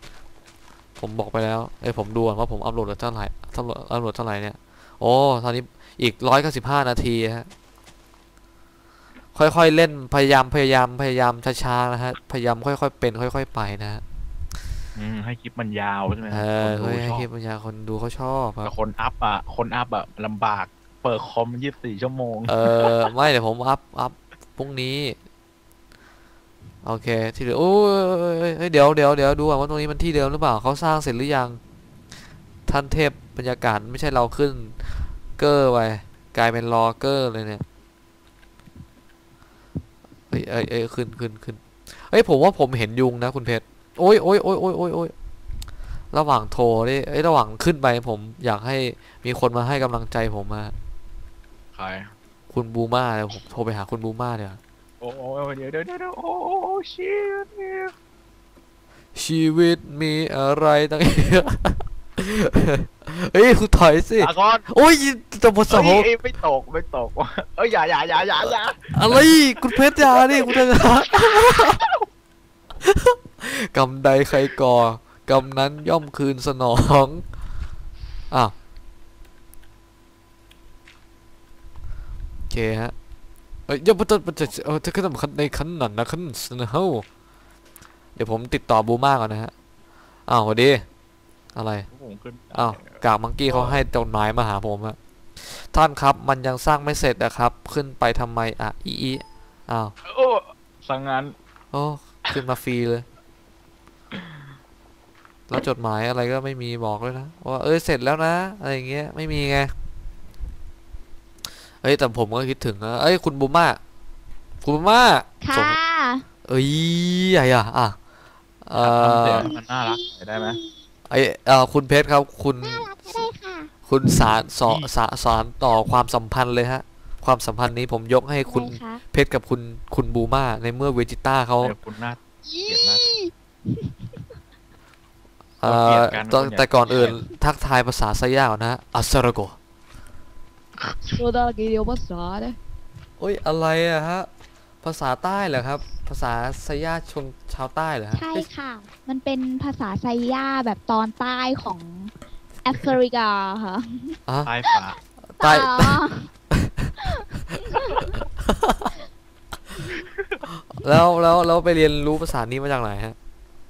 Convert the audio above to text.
ผมบอกไปแล้วเอ้ยผมดูก่อนว่าผมอัพโหลดเท่าไหร่อัพโหลดอัพโหลดเท่าไหร่เนี่ย โอ้ตอนนี้อีกร้อยเก้าสิบห้านาทีฮะค่อยๆเล่นพยายามพยายามพยายามช้าๆนะฮะพยายามค่อยๆเป็น ค่อย ๆ ไปนะฮะอืมให้คลิปมันยาวใช่ไหมเออคนเฮ้ยดูชให้อบคลิปปัญญาคนดูเขาชอบคแต่รับคนอัพอะ คนอัพอะลำบาก เปิดคอมยี่สิบสี่ชั่วโมง เออไม่เดี๋ยวผมอัพอัพ พรุ่งนี้ โอเค ที่เหลือโอ้ยเดี๋ยวเดี๋ยวเดี๋ยวดูว่าตรงนี้มันที่เดิมหรือเปล่าเขาสร้างเสร็จหรือยัง ท่านเทพบรรยากาศไม่ใช่เราขึ้น เกอร์ไปกลายเป็นรอเกอร์เลยเนี่ยเอ้ยเอ้ยเอ้ยขึ้นขึ้นขึ้นเอ้ยผมว่าผมเห็นยุงนะคุณเพชรโอ้ยโอ้ยโอ้ยโอ้ยโอ้ยโอ้ยระหว่างโทรนี่เอ้ยระหว่างขึ้นไปผมอยากให้มีคนมาให้กำลังใจผมมาใคร คุณบูมาเดี๋ยวผมโทรไปหาคุณบูมาเดี๋ยวโอ้โอ้เดี๋ยวเดี๋ยวเดี๋ยวโอ้โอ้โอ้ชิตเนี่ยชีวิตมีอะไรตั้งเยอะเฮ้ยคุณถอยสิตาก่อนโอ้ยจะหมดสมเฮ้อยงเอ้ยไม่ตกไม่ตกเอ้ยอย่าอย่าอย่าอย่าอย่าอะไรคุณเพชรยาดิคุณจะกำใดใครก่อกำนั้นย่อมคืนสนอง อ้าวโอเค ฮะเอ้ยอย่ามาตัดมาตัดเออถ้าขึ้นสำคัญในขั้นนั้นนะขั้นสนเฮาเดี๋ยวผมติดต่อบูมาก่อนนะฮะอ้าวสวัสดี อะไรผมขึ้นอ้าวกากมังกี้เขาให้จดหมายมาหาผมอะท่านครับมันยังสร้างไม่เสร็จนะครับ ขึ้นไปทำไมอะอีอีอ้าวโอ้สังงานโอ้ขึ้นมาฟรีเลยแล้วจดหมายอะไรก็ไม่มีบอกเลยนะว่าเอ้ยเสร็จแล้วนะอะไรอย่างเงี้ยไม่มีไง เอ้ยแต่ผมก็คิดถึงนะเอ้ยคุณบูม่าคุณบูม่าค่ะส่งเอ้ยอะไรอะอะเอ่ทำเสียองให้มันน่ารักได้ไหมไอเอ่อคุณเพชรครับ คุณน่ารักก็ได้ค่ะคุณสารสอสาสารต่อความสัมพันธ์เลยฮะ ความสัมพันธ์นี้ผมยกให้คุณอะไรคะเพชรกับคุณคุณบูมาในเมื่อเวจิต้าเขา เดี๋ยวคุณน่าเกลียดมาก เอ่อเราเกลียดกันตอนคนเนี่ยแต่ก่อนอื่นทักทายภาษาไซย่าก่อนนะฮะอัสราโก ตัวดากีเดียวภาษาเนี่ยโอ้ยอะไรอะฮะ ภาษาใต้เหรอครับ ภาษาไซย่าชนชาวใต้เหรอฮะใช่เอ้ยค่ะ มันเป็นภาษาไซย่าแบบตอนใต้ของแอฟริกาค่ะอะใต้ฝาใต้อ๋อแล้วแล้วแล้วไปเรียนรู้ภาษานี้มาจากไหนฮะ